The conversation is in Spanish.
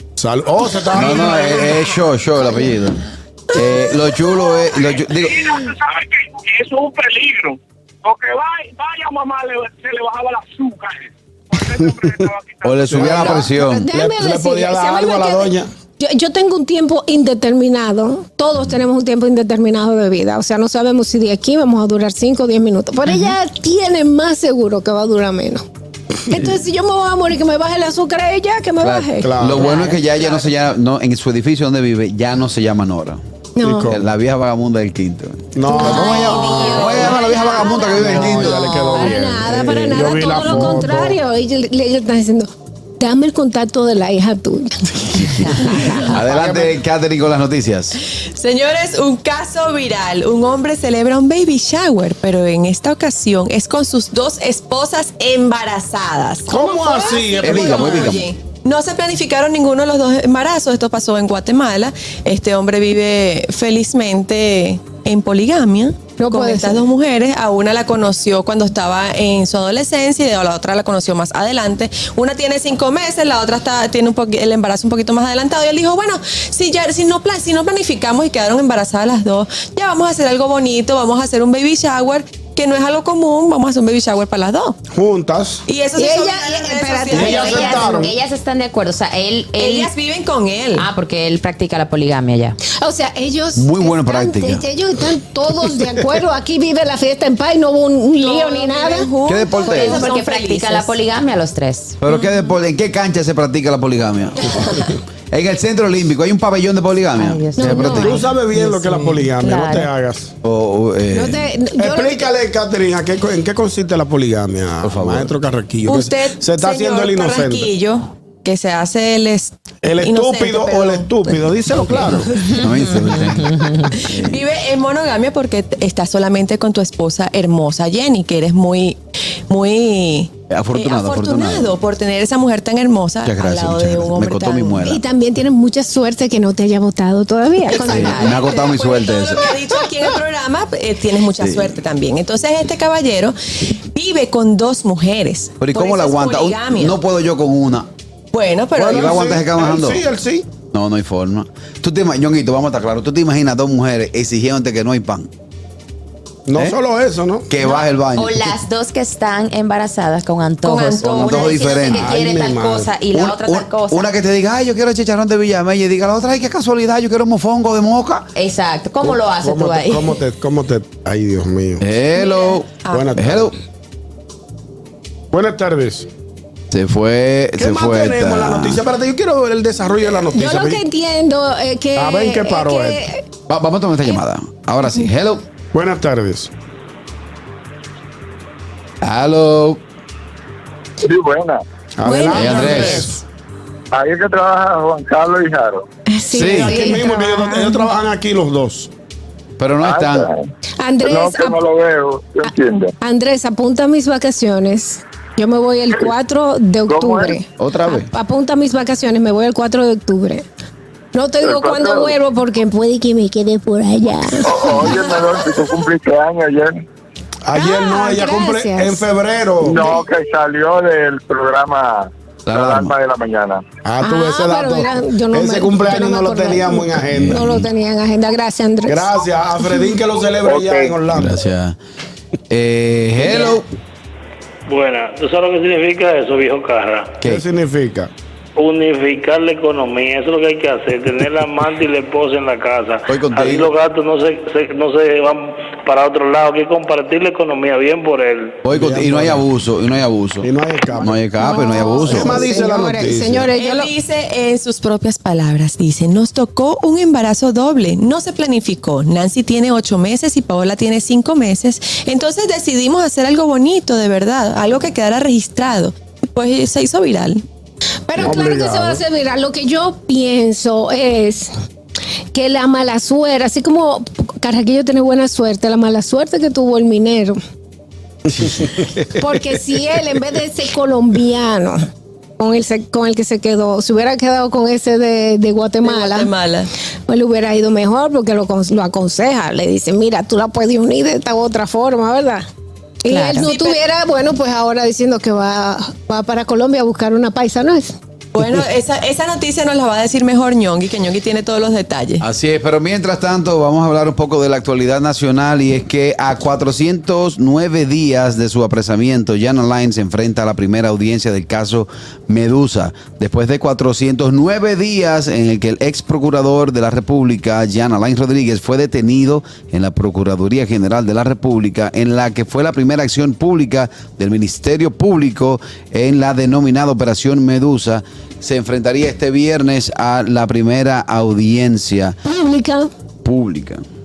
Sal- oh, se está No, eh. no, es, es show, show el apellido. Eh, lo chulo es, lo chu- digo, Mira, ¿tú sabes que Eso es un peligro. Porque vaya, vaya mamá, le- se le bajaba el azúcar. Porque ese hombre le estaba quitando o le subía la presión. Déjame le decirle, podía dar se me algo a la que- doña. Yo, yo tengo un tiempo indeterminado. Todos tenemos un tiempo indeterminado de vida. O sea, no sabemos si de aquí vamos a durar 5 o 10 minutos. Pero ella tiene más seguro que va a durar menos. Entonces, si yo me voy a morir, que me baje el azúcar a ella, que me Claro, baje. Claro, Lo bueno es que ya ella no se llama, no, en su edificio donde vive, ya no se llama Nora. No. Chico. ¿Cómo? La vieja vagabunda del quinto. No, ¿cómo ella, ¿cómo ella llama a la vieja vagabunda que vive en el quinto? ya le quedó Para bien. nada, para Sí, yo nada, vi la todo lo foto. contrario. Y le, le está diciendo, dame el contacto de la hija tuya. Adelante, Katherine, con las noticias. Señores, un caso viral. Un hombre celebra un baby shower, pero en esta ocasión es con sus dos esposas embarazadas. ¿Cómo así? Es bígamo, es bígamo. Oye, No se planificaron ninguno de los dos embarazos. Esto pasó en Guatemala. Este hombre vive felizmente en poligamia. No con puede estas ser. dos mujeres, a una la conoció cuando estaba en su adolescencia y a la otra la conoció más adelante. Una tiene cinco meses, la otra está, tiene un poqui- el embarazo un poquito más adelantado. Y él dijo, bueno, si ya, si no plan, si no planificamos y quedaron embarazadas las dos, ya vamos a hacer algo bonito, vamos a hacer un baby shower, que no es algo común, vamos a hacer un baby shower para las dos. Juntas. Y eso Y se hizo ella- viral en redes espérate, sociales. Ellas aceptaron. ellas están de acuerdo. O sea, él, él- Ellas viven con él. Ah, porque él practica la poligamia ya. O sea, ellos. Muy buena están- práctica. Ellos están todos de acuerdo. Aquí vive la fiesta en paz y no hubo un, un lío ni nada. ¿Qué deporte Por Pero eso, son porque practica la poligamia los tres. Pero qué deporte, ¿en qué cancha se practica la poligamia? en el centro olímpico hay un pabellón de poligamia. Ay, Dios Se mío. practica. Tú sabes bien lo que es la poligamia, no Claro. te hagas. O, o, eh, No te- yo lo- Explícale, Caterina, ¿qué co- ¿en qué consiste la poligamia? Por favor. Maestro Carraquillo. pues, que Usted, se- se está haciendo el inocente. que se hace el, es- El inocente, estúpido o perdón. el estúpido, díselo claro. no me insulten. Vive en monogamia porque t- estás solamente con tu esposa hermosa Jenny, que eres muy, muy eh, Afortunado, afortunado. por tener esa mujer tan hermosa Muchas gracias, al lado muchas de un gracias. hombre Me costó tan- mi muela. Y también tienen mucha suerte que no te haya votado todavía. Cuando- Sí, me ha costado mi Después suerte de todo eso. Lo que ha dicho aquí en el programa, eh, tienes mucha Sí. suerte también. Entonces, este caballero vive con dos mujeres. Pero ¿y Por cómo eso la es aguanta? Un- poligamia. no puedo yo con una. bueno, pero Bueno, ¿Y va a Él aguantar sí, ese cabrón él andando? Sí, él sí. No, no hay forma. Tú te imaginas, Ñonguito, vamos a estar claros. Tú te imaginas dos mujeres exigiéndote que no hay pan, No ¿Eh? solo eso, ¿no? que baje el baño. O las dos que están embarazadas con antojos. antojos. Una Antojos diciéndote diferentes. Que quiere Ay, mi tal madre. cosa y la Un- otra un- tal cosa. Una que te diga, ay, yo quiero chicharrón de Villamella. Y diga la otra, ay, qué casualidad, yo quiero mofongo de moca. Exacto. ¿Cómo lo haces ¿Cómo tú te- ahí? ¿Cómo te, cómo te? Ay, Dios mío. Hello. Ah. Buenas tardes. Hello. Buenas tardes. Se fue, ¿Qué se más fue. tenemos en la esta- noticia? Espérate, yo quiero ver el desarrollo de la Yo noticia. lo que entiendo eh, es que. A ver en qué paró es que- Va- vamos a tomar esta Eh. llamada. Ahora sí. Hello. Buenas tardes. Hello. Sí, buena. Adelante, Hey, Eh, Andrés. Ahí es que trabaja Juan Carlos y Jaro. Ah, Sí, Sí. Aquí sí, mismo, mira, trabajan. ellos trabajan aquí los dos. Pero no están. Andrés, No, que ap- no lo veo, yo entiendo. Andrés, apunta mis vacaciones. Yo me voy el 4 de ¿Cómo octubre. es? Otra vez. Ap- Apunta mis vacaciones, me voy el 4 de octubre. No te El digo 4 cuándo de- vuelvo porque puede que me quede por allá. O- Oye, Melón, si tú cumpliste años ayer. Ayer no, Ah, ella cumple gracias. en febrero. No, que salió del programa La La Alarma. Alarma de la Mañana. Ah, tú ves ese pero dato. mira, yo no ese me- cumpleaños yo no, me lo acordaba. teníamos en agenda. No lo tenía en agenda. Gracias, Andrés. Gracias a Fredín que lo celebra allá Ok. en Orlando. Gracias. Eh, hello. Buena, ¿tú sabes lo que significa eso, viejo Carra? ¿Qué ¿Qué? significa? Unificar la economía, eso es lo que hay que hacer, tener la amante y la esposa en la casa. Estoy contigo. Así los gastos no se, se- no se van para otro lado, hay que compartir la economía bien por él. Voy con- y no hay abuso, y no hay abuso. Y no hay escape. No hay escape, no hay ¿Qué más abuso. dice la Señores, noticia? señores, yo Él lo- dice en sus propias palabras, dice, nos tocó un embarazo doble, no se planificó. Nancy tiene ocho meses y Paola tiene cinco meses. Entonces decidimos hacer algo bonito, de verdad, algo que quedara registrado. Pues se hizo viral. Pero claro que Obligado. se va a hacer viral. Lo que yo pienso es que la mala suerte, así como Carraquillo tiene buena suerte, la mala suerte que tuvo el minero. Porque si él, en vez de ser colombiano, con el, se- con el que se quedó, se hubiera quedado con ese de, de Guatemala, Guatemala. pues le hubiera ido mejor porque lo, con- lo aconseja. Le dice, mira, tú la puedes unir de esta u otra forma, ¿verdad? Y Claro. él no Sí, pero- tuviera, bueno, pues ahora diciendo que va, va para Colombia a buscar una paisa, ¿no es? Bueno, esa, esa noticia nos la va a decir mejor Ñongui, que Ñongui tiene todos los detalles. Ah. Así es, pero mientras tanto vamos a hablar un poco de la actualidad nacional y es que a 409 días de su apresamiento, Jan Alain se enfrenta a la primera audiencia del caso Medusa. Después de 409 días en el que el ex procurador de la República, Jan Alain Rodríguez, fue detenido en la Procuraduría General de la República, en la que fue la primera acción pública del Ministerio Público en la denominada Operación Medusa, se enfrentaría este viernes a la primera audiencia Pública. pública.